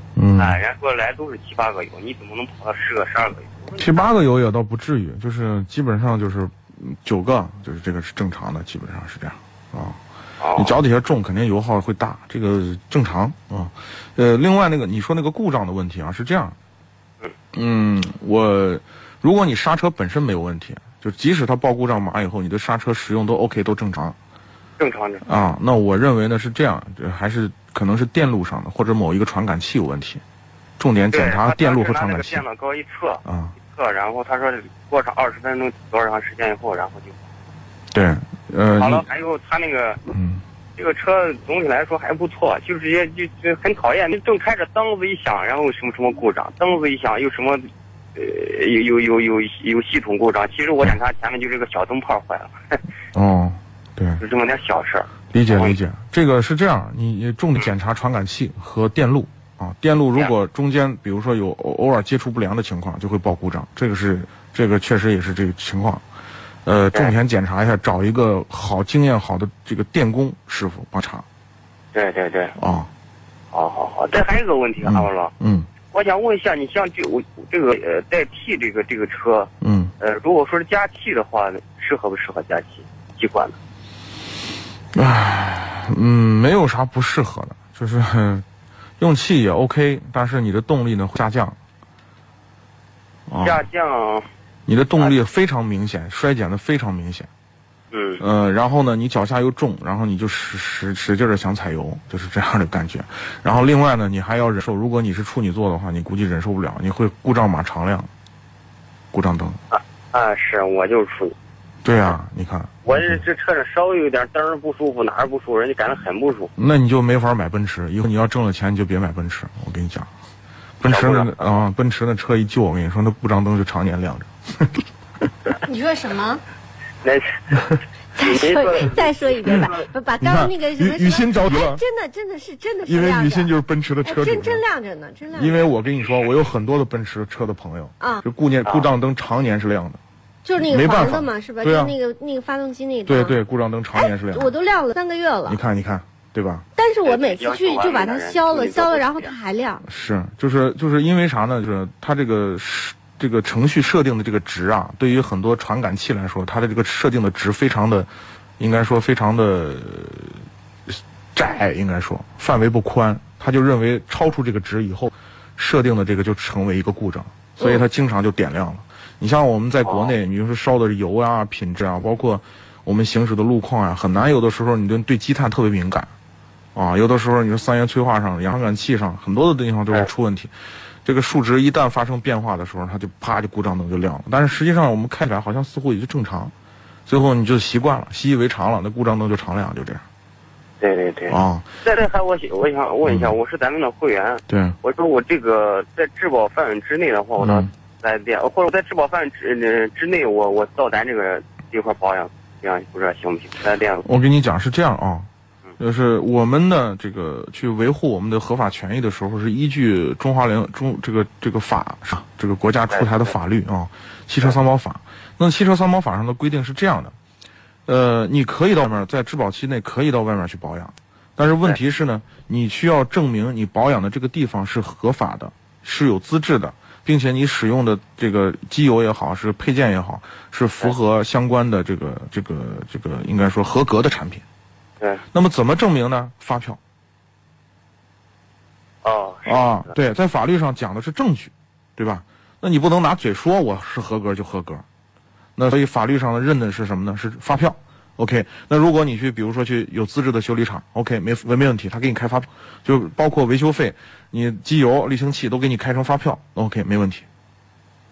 嗯，哎，人家说来都是七八个油，你怎么能跑到十个、十二个油？我说七八个油也倒不至于，就是基本上就是嗯九个，就是这个是正常的，基本上是这样啊。哦你脚底下重，肯定油耗会大，这个正常啊。呃，另外那个你说那个故障的问题啊，是这样，嗯，我如果你刹车本身没有问题，就即使它报故障码以后，你的刹车使用都 OK 都正常正常的，啊，那我认为呢是这样，这还是可能是电路上的或者某一个传感器有问题，重点对检查他电路当时拿和传那感个器电脑膏一测啊。一测，然后他说过上二十分钟多少长时间以后，然后就对，呃，好你了。还有他那个嗯，这个车总体来说还不错，就是也就就很讨厌，你正开着，灯子一响，然后什么什么故障，灯子一响又什么，呃，有有有有有系统故障。其实我检查前面就是个小灯泡坏了，哦，对，就这么点小事儿。理解然后理解。这个是这样，你你重点检查传感器和电路啊。电路如果中间比如说有偶偶尔接触不良的情况，就会报故障，这个是这个确实也是这个情况。呃，重点检查一下，找一个好经验好的这个电工师傅帮查对对对，啊。好好好。这还有一个问题啊，嗯阿文老师，嗯我想问一下，你像这我这个呃代替这个这个车，嗯，呃，如果说是加气的话，适合不适合加气？机管的？嗯，没有啥不适合的，就是 哼用气也 OK，但是你的动力呢会下降。啊，下降，你的动力非常明显，衰减的非常明显。嗯，呃，然后呢，你脚下又重，然后你就使使使劲的想踩油，就是这样的感觉。然后另外呢，你还要忍受，如果你是处女座的话，你估计忍受不了，你会故障码常亮，故障灯。啊，是，我就是处女，对啊，你看，我这这车上稍微有点灯儿不舒服，哪儿不舒服，人家感觉很不舒服。那你就没法买奔驰。以后你要挣了钱，你就别买奔驰。我跟你讲，奔驰小那故啊、奔驰那车一旧，我跟你说，那故障灯就常年亮着。你说什么？那 再你没说说再说一遍吧，把把你刚刚看，那个什么雨雨欣着急哎了，真的真的是真的是因为亮雨着欣就是奔驰的哎车主。真真亮着呢，真亮着。因为我跟你说，我有很多的奔驰车的朋友，啊就故念故障灯常年是亮的。就是那没个办黄的法嘛，是吧？就对是啊那个那个发动机那个。对。对，故障灯常哎年是亮，我的。都亮了三个月了你，看，你看，对吧？但是我每次去就把它消了，要求完美的人消了，然后它还亮。是，就是就是因为啥呢？就是它这个是这个程序设定的这个值啊，对于很多传感器来说，它的这个设定的值非常的，应该说非常的呃窄，应该说范围不宽，它就认为超出这个值以后，设定的这个就成为一个故障，所以它经常就点亮了。你像我们在国内，你就是烧的油啊、品质啊，包括我们行驶的路况啊，很难有的时候你就对积碳特别敏感。啊，有的时候你说三元催化上、氧感器上，很多的地方都是出问题。这个数值一旦发生变化的时候，它就啪就故障灯就亮了。但是实际上我们开起来好像似乎也就正常，最后你就习惯了，习以为常了，那故障灯就常亮，就这样对对对。啊。在这还我想我想问一嗯下，我是咱们的会员，对，我说我这个在质保范围之内的话，我到嗯四 S 店，或者我在质保范围之呃之内，我我到咱这个这块保养，这样不知道行不行？四 S 店我跟你讲是这样啊，就是我们呢这个去维护我们的合法权益的时候，是依据中华联中这个这个法是吧这个国家出台的法律啊，汽车三包法。那汽车三包法上的规定是这样的，呃，你可以到外面在质保期内可以到外面去保养，但是问题是呢，你需要证明你保养的这个地方是合法的，是有资质的。并且你使用的这个机油也好，是配件也好，是符合相关的这个这个这个应该说合格的产品。对那么怎么证明呢？发票哦是啊是，对，在法律上讲的是证据，对吧？那你不能拿嘴说我是合格就合格，那所以法律上的认的是什么呢？是发票。OK，那如果你去，比如说去有资质的修理厂，OK，没没没问题，他给你开发票，就包括维修费，你机油、滤清器都给你开成发票，OK，没问题。